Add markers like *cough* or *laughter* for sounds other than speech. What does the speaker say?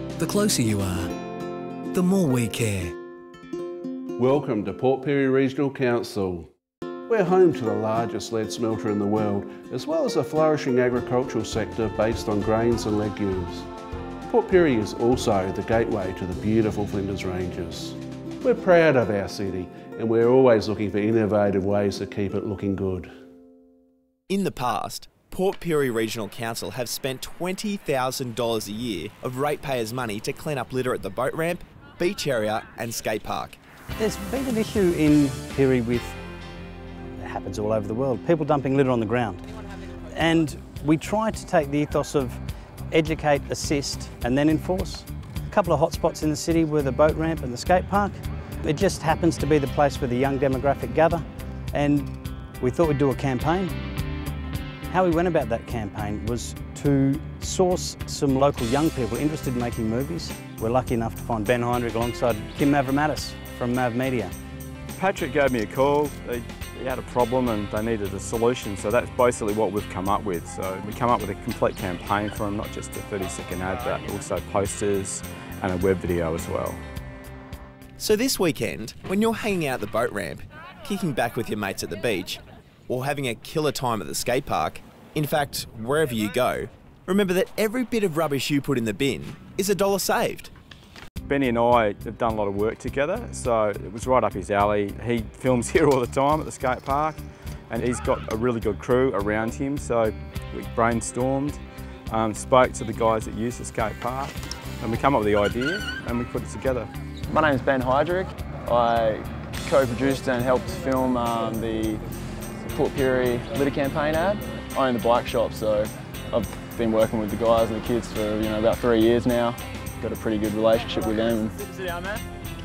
The closer you are, the more we care. Welcome to Port Pirie Regional Council. We're home to the largest lead smelter in the world, as well as a flourishing agricultural sector based on grains and legumes. Port Pirie is also the gateway to the beautiful Flinders Ranges. We're proud of our city and we're always looking for innovative ways to keep it looking good. In the past, Port Pirie Regional Council have spent $20,000 a year of ratepayers' money to clean up litter at the boat ramp, beach area and skate park. There's been an issue in Pirie with, it happens all over the world, people dumping litter on the ground. And we try to take the ethos of educate, assist and then enforce. A couple of hotspots in the city were the boat ramp and the skate park. It just happens to be the place where the young demographic gather and we thought we'd do a campaign. How we went about that campaign was to source some local young people interested in making movies. We're lucky enough to find Ben Heinrich alongside Kim Mavromatis from Mav Media. Patrick gave me a call. He had a problem and they needed a solution, so that's basically what we've come up with. So we come up with a complete campaign for them, not just a 30 second ad, but also posters and a web video as well. So this weekend, when you're hanging out at the boat ramp, kicking back with your mates at the beach, or having a killer time at the skate park, in fact, wherever you go, remember that every bit of rubbish you put in the bin is a dollar saved. Benny and I have done a lot of work together, so it was right up his alley. He films *laughs* here all the time at the skate park, and he's got a really good crew around him, so we brainstormed, um, spoke to the guys that use the skate park, and we come up with the idea, and we put it together. My name is Ben Heydrich. I co-produced and helped film um, the Port Pirie litter campaign ad. I own the bike shop, so I've been working with the guys and the kids for you know about three years now. Got a pretty good relationship with them. Sit down, man.